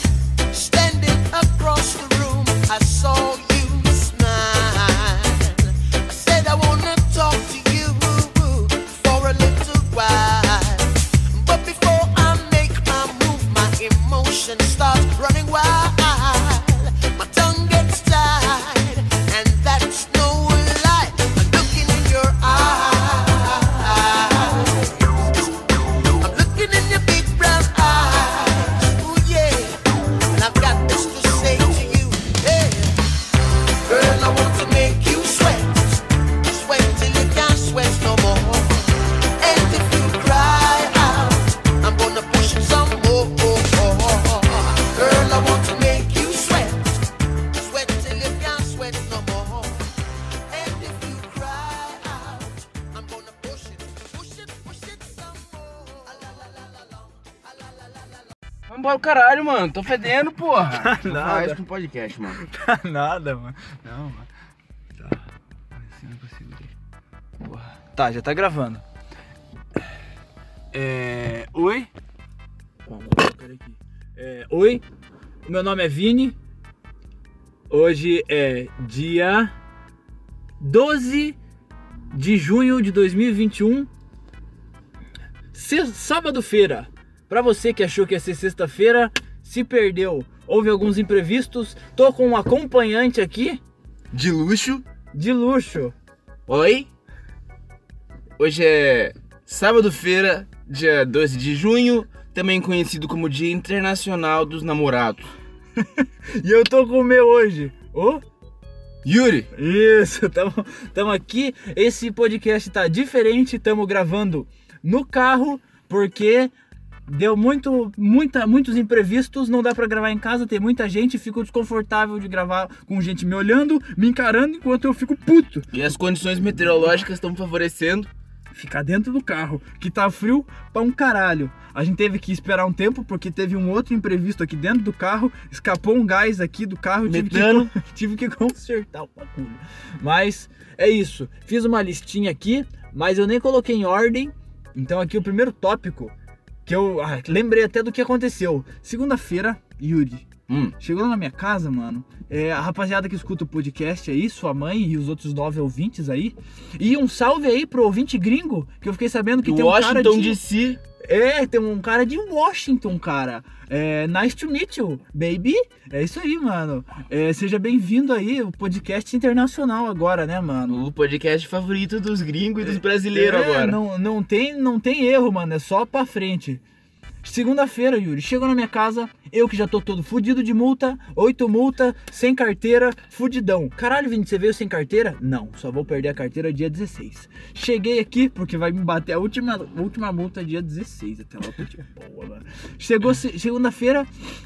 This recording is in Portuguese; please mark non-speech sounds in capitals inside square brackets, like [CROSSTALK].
Standing across the room, I saw you smile. I said I wanna talk to you for a little while. But before I make my move, my emotions start running wild. My tongue gets tied, and that's no lie. I'm looking in your eyes. I'm looking in your big brown eyes. Ooh yeah, and I've got this to say to you, yeah. Girl, I want to make you sweat, sweat till you can't sweat no more. And if you cry out, I'm gonna push it some more. Girl, I want to make you sweat, sweat till you can't sweat no more. And if you cry out, I'm gonna push it, push it, push it some more. Ah, la, la, la, la, la. Ah, la, la, la, la, la. Vamos embora o caralho, mano. Tô fedendo, [LAUGHS] porra. Não Nada. fala isso com podcast, mano. Tá [LAUGHS] nada, mano. Não, mano. Tá. Assim eu não consigo ler. Tá, já tá gravando. É. Oi? Calma, pera aqui. É, Oi, meu nome é Vini. Hoje é dia 12 de junho de 2021. Se- Sábado-feira. Pra você que achou que ia ser sexta-feira, se perdeu. Houve alguns imprevistos. Tô com um acompanhante aqui De luxo. de luxo. Oi. Hoje é sábado-feira, dia 12 de junho, também conhecido como Dia Internacional dos Namorados. E eu tô com o meu hoje. Ô? Yuri, Isso, [LAUGHS] tamo, tamo aqui. Esse podcast tá diferente, tamo gravando no carro, porque deu muito, muita, muitos imprevistos, não dá pra gravar em casa, tem muita gente, fico desconfortável de gravar com gente me olhando, me encarando, enquanto eu fico puto. e as condições meteorológicas estão favorecendo. Ficar dentro do carro, que tá frio pra um caralho. A gente teve que esperar um tempo, porque teve um outro imprevisto aqui dentro do carro, escapou um gás aqui do carro, eu tive que Metano. [LAUGHS] tive que consertar o bagulho. Mas é isso. Fiz uma listinha aqui, mas eu nem coloquei em ordem. Então aqui o primeiro tópico que eu ah, lembrei até do que aconteceu. Segunda-feira, Yuri. Hum. Chegou lá na minha casa, mano. é, a rapaziada que escuta o podcast aí, sua mãe e os outros nove ouvintes aí. E um salve aí pro ouvinte gringo, que eu fiquei sabendo que O tem um cara Washington de... DC. É, tem um cara de Washington, cara. É, nice to meet you, baby. É isso aí, mano. É, seja bem-vindo aí, o podcast internacional agora, né, mano? O podcast favorito dos gringos e dos brasileiros É, agora. Não, não, tem, não tem erro, mano. É só pra frente. Segunda-feira, Yuri, chegou na minha casa, eu que já tô todo fudido de multa, oito multa, sem carteira, fudidão. Caralho, Vini, você veio sem carteira? Não, só vou perder a carteira dia 16. Cheguei aqui, porque vai me bater a última, última multa dia 16, até lá eu tô de boa, mano. Chegou se- segunda-feira,